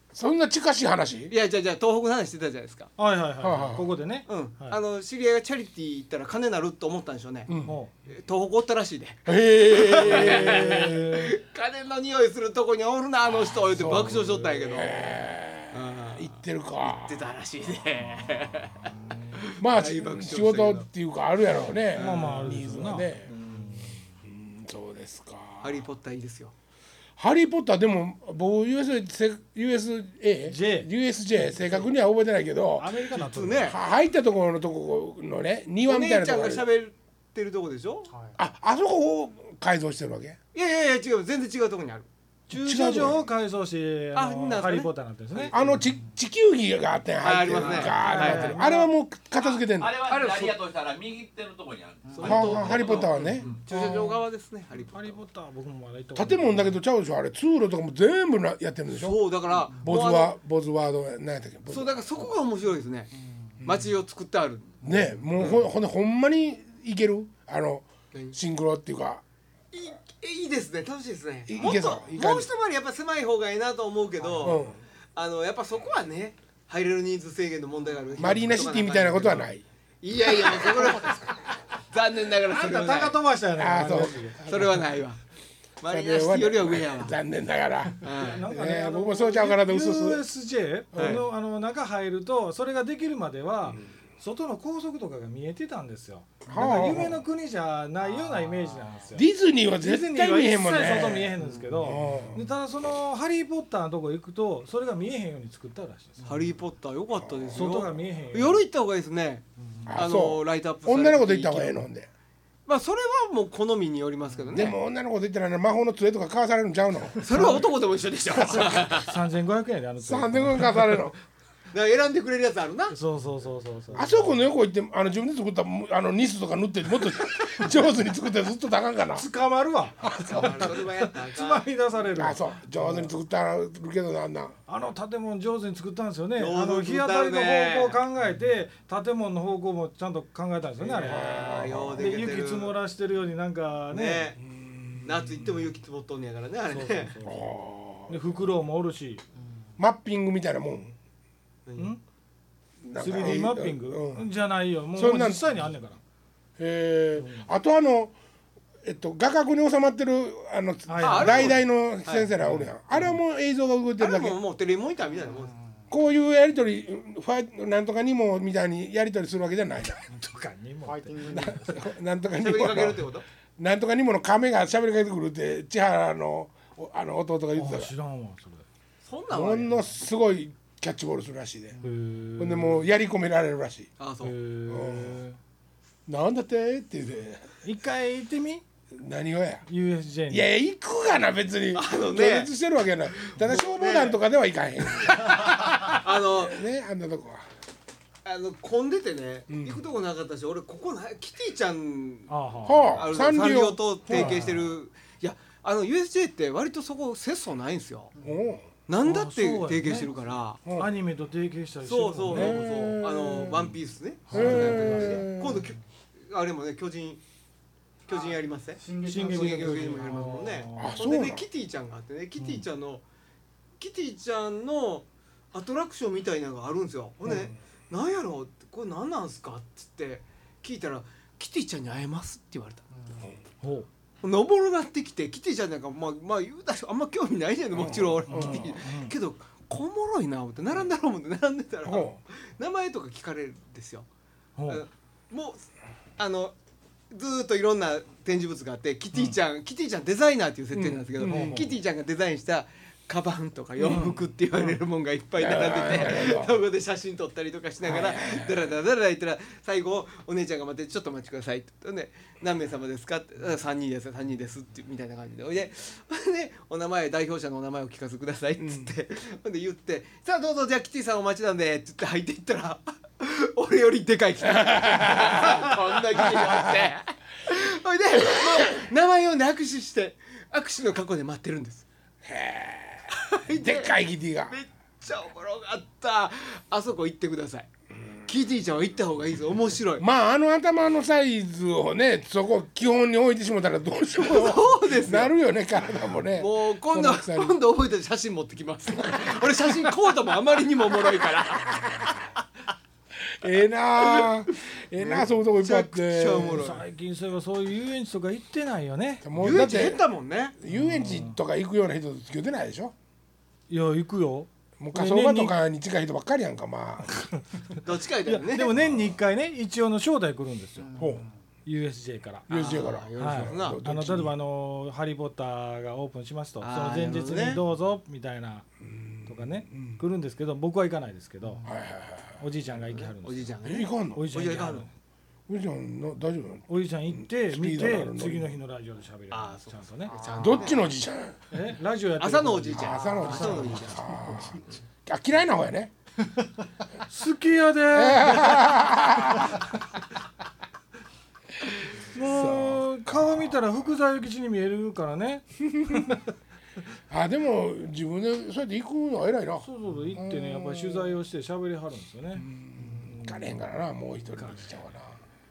そんな近しい話いやじゃあじゃあ東北の話してたじゃないですかはいはいはいははいいここでねうん、はいあの知り合いがチャリティー行ったら金なると思ったんでしょうね、うんも東北おったらしいでへえ金の匂いするとこにおるなあの人言って爆笑しとったんやけど、うん言行ってるかってたらしいでまあ大仕爆笑したけど事っていうかあるやろうねまあまああるでしょうなニーズがねうんそうですかハリー・ポッターいいですよハリー・ポッターでも僕 USA, せ USA J USJ 正確には覚えてないけどうアメリカなっ普と通るはね入ったところのとこのね庭おみたい姉なちとゃんこがある喋ってるとこでしょはいああそこを改造してるわけいやいやいや違う全然違うとこにある駐車場を改装しあのあなんかねハリー・ポッターになってるんですねあのち地球儀があって入ってるあありますねガーッて入ってるはいあれはもう片付けてんのあれはあれは左やとしたら右手のとこにあるんですはあはあハリー・ポッターはね駐車場側ですねハリー・ポハッリー・ターポッター僕もまだ行ったこと建ない物だけどちゃうでしょあれ通路とかも全部なやってるんでしょそうだからボズもうあワボズワード何やったっけボのズそうだからそこが面白いですね街を作ってあるねもうほ,、ほんでほんまにいけるあの何シンクロっていうかいいいですね楽しいですねいもっいけとそういい感じもう一回りやっぱ狭い方がいいなと思うけうんどあのやっぱそこはね入れる人数制限の問題があるマリーナシティみたいなことはないいやいやもうそこ ら残念ながらあそんれはたない高飛ばしたよねあーそうそれはないわマリーナシティよりは上やわ残念ながらうんなんかねね、あの僕もそうちゃうかなとうすうす USJ はいのあの中入るとそれができるまでは外の高速とかが見えてたんですよ。だはあから夢の国じゃないようなイメージなんですよデ。ィズニーはディズ絶ニー対は見え一へんもん切外見えへねんんですけど、うんでただそのハリー・ポッターのとこ行くとそれが見えへんように作ったらしいです。ハリー・ポッター良かったですよ外が見えへんように夜行った方がいいですねああそのうライトアップされて女の子と行った方がええのほんでまあそれはもう好みによりますけどでねも女の子と言ったらな魔法の杖とか買わされるんちゃうのそれは男でも一緒でしょだから3500円であの3 0 0円買わされるの選んでくれるやつあるなそうそうそうそうそうあそこの横行ってあの自分で作ったあのニスとか塗ってもっと上手に作ってずっと高んかな捕まるわそれはやったら あつかんまみ出されるわあそう上手に作ってあるけどなんなんあの建物上手に作ったんですよね。上手にあの日作当ったたりねの方向を考えて、建物の方向もちゃんと考えたんですよね、ああーようれ。できで、てる雪積もらしてるようになんかね。ね夏行っても雪積もっとんねやからねあれそうねそうそう。で、フクロウもおるし、マッピングみたいなもんんなんか 3D マッピンうんグじゃないよ。もうそんもなうん実際にあんねんから。えーあとあのえっと画角に収まってるあのはいあれ大々の先生らおるやんあれはもう映像が動いて あるれだけももうテレビモニターみたいなもんですこういうやりとりファイなんとかにもみたいにやりとりするわけじゃないとかにフもァイ。ティング にななんとかにも喋りかけるってのことなんとかにもの亀が喋りかけてくるって千原のおあの弟が言ってあたかー知らんわ、それ。そんならんはもねのすごいキャッチボールするらしいでへーほんでもうやり込められるらしいああそへうーなんだってって言って一回行ってみ何をや ?USJ いに。や行くがな別にのね拒絶してるわけやないただ消防団とかでは行かへんあのねあんなとこはあの混んでてね行くとこなかったし俺ここなキティちゃんあーははああるササンンリリオオと提携してるいやあの USJ って割とそこ節操ないんですよおうなんだってあそうやね提携してるからうんあ。アニメと提携したりしてるそもんうね。そうそうそうへーあの「ワンピースねへー今度きょあれもね巨人巨人やりますね進撃の進巨撃人の巨人もやりますもんあねほんでそうなねのキティちゃんがあってねキティちゃんのキティちゃんのアトラクションみたいなのがあるんですよほんでね「なんやろこれ何なんすか?」っつって聞いたら「キティちゃんに会えます」って言われたほう。登るなってきてキティちゃんなんかまあまあ言うたしあんま興味ないじゃんもちろん俺うんキティけどこもろいな思って並んだろう思って並んでたらおう名前とか聞かれるんですよほあのう。もうあのずーっといろんな展示物があってキティちゃん、キティちゃんデザイナーっていう設定なんですけど、うんうんキティちゃんがデザインしたカバンとか洋服って言われるもんがいっぱい並んでて、うんそこで写真撮ったりとかしながらだらだらだら言ったら最後お姉ちゃんが待って「ちょっとお待ちください」って言ったらね何名様ですか?」って「3人です3人です」ってみたいな感じでおいでほんでお名前代表者のお名前をお聞かせください」っつって、ほんで言って「さあどうぞじゃあキティさんお待ちなんで」って言って入っていったら 俺よりでかいキティ こんなキティがおって ほいでもう名前をね握手して握手の過去で待ってるんです。 でっかいキティがめっちゃおもろかったあそこ行ってくださいキティちゃんは行った方がいいぞ面白いまああの頭のサイズをねそこ基本に置いてしもたらどうしよう そうですよなるよね体もねもう今度この大きさに今度覚えてる写真持ってきます 俺写真コードもあまりにもおもろいからええなあええなあそういうとこいっぱいあってめちゃくちゃおもろい最近そういえばそういう遊園地とか行ってないよね。もう遊だ園っ地減てったもんね遊園地とか行くような人と付き合ってないでしょいや行くよ。もう火葬場とかに近い人ばっかりやんかまあどっちか言いうやたらねでも年に一回ね一応の招待来るんですよ。 ほ USJ から。う USJ からあーよろしいかなはいあの例えばあの「ハリー・ポッター」がオープンしますとそあーの前日なるほどにねどうぞみたいなとかね来るんですけど僕は行かないですけどはいはいおじいちゃんが行きはるんおでじいすちよゃんがえね行かんのおじいちゃんおじいちゃんおじ行きはる行かはるいちゃんの大丈夫なのおじいちゃん行ってスピ見ードがあるてのに次の日のラジオで喋るあーちゃんとねちゃんとどっちのおじいちゃんえラジオやってる朝のおじいちゃん朝のおじいちゃん朝のおじいちゃんあ嫌いな方やね好きやで もう顔見たら福沢諭吉に見えるからねあでも自分でそうやって行くのは偉いな行そうそうそう行ってねやっぱり取材をして喋りはるんですよねかれへんからなもう一人のおじいちゃんはな